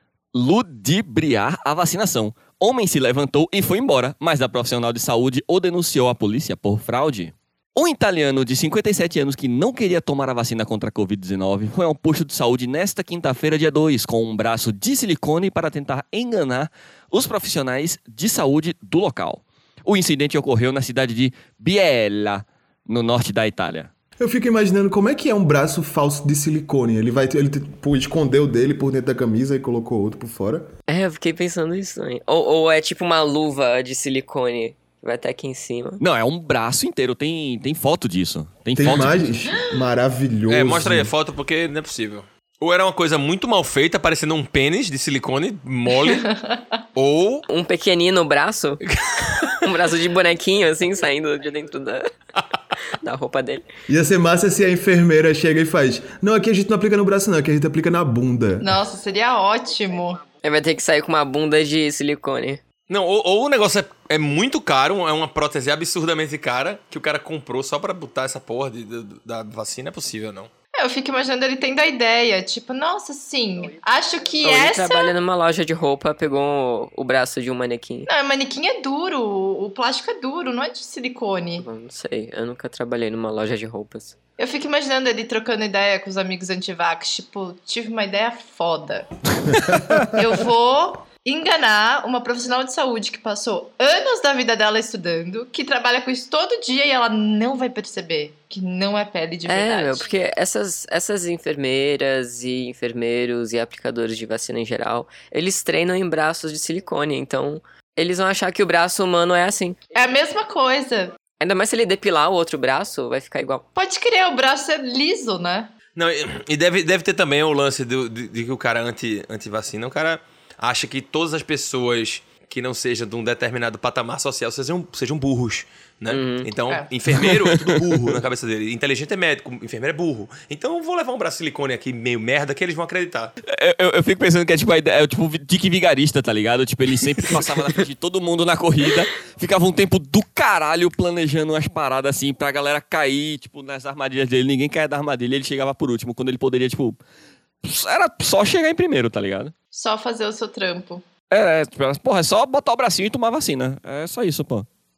ludibriar a vacinação. Homem se levantou e foi embora, mas a profissional de saúde o denunciou à polícia por fraude. Um italiano de 57 anos que não queria tomar a vacina contra a Covid-19 foi ao posto de saúde nesta quinta-feira, dia 2, com um braço de silicone para tentar enganar os profissionais de saúde do local. O incidente ocorreu na cidade de Biella, no norte da Itália. Eu fico imaginando como é que é um braço falso de silicone. Ele vai, ele tipo, escondeu dele por dentro da camisa e colocou outro por fora. É, eu fiquei pensando nisso também. Ou, ou é tipo uma luva de silicone que vai até aqui em cima. Não, é um braço inteiro, tem, tem foto disso. Tem, Tem foto imagens maravilhoso. É, mostra aí a foto porque não é possível. Ou era uma coisa muito mal feita, parecendo um pênis de silicone mole, ou Um pequenino braço. um braço de bonequinho, assim, saindo de dentro da, da roupa dele. Ia ser massa se a enfermeira chega e faz. Não, aqui a gente não aplica no braço, não, aqui a gente aplica na bunda. Nossa, seria ótimo. Ele vai ter que sair com uma bunda de silicone. Não, ou, ou o negócio é, é muito caro, é uma prótese absurdamente cara, que o cara comprou só pra botar essa porra de- de- da vacina, é possível, não. É, Eu fico imaginando ele tendo a ideia, tipo, nossa, sim, acho que Ou ele essa... é trabalha numa loja de roupa, pegou o, o braço de um manequim. Não, manequim é duro, o plástico é duro, não é de silicone. Eu Não sei, eu nunca trabalhei numa loja de roupas. Eu fico imaginando ele trocando ideia com os amigos antivax, tipo, tive uma ideia foda. Eu vou enganar uma profissional de saúde que passou anos da vida dela estudando, que trabalha com isso todo dia e ela não vai perceber que não é pele de verdade. É, meu, porque essas, essas enfermeiras e enfermeiros e aplicadores de vacina em geral, eles treinam em braços de silicone, então eles vão achar que o braço humano é assim. É a mesma coisa. Ainda mais se ele depilar o outro braço, vai ficar igual. Pode crer, o braço é liso, né? Não, e, e deve, deve ter também o lance do, de, de que o cara anti, anti-vacina, o cara acha que todas as pessoas que não sejam de um determinado patamar social sejam, sejam burros, né? Então, É. enfermeiro é tudo burro na cabeça dele. Inteligente é médico, enfermeiro é burro. Então, eu vou levar um braço de silicone aqui meio merda que eles vão acreditar. Eu, eu- eu fico pensando que é tipo a ideia, é tipo o Dick Vigarista, tá ligado? Tipo, ele sempre passava na frente de todo mundo na corrida, ficava um tempo do caralho planejando umas paradas assim pra galera cair, tipo, nas armadilhas dele. Ninguém caia da armadilha, ele chegava por último, quando ele poderia, tipo. Era só chegar em primeiro, tá ligado? Só fazer o seu trampo. É, é, tipo, elas, porra, é só botar o bracinho e tomar vacina. É só isso, pô.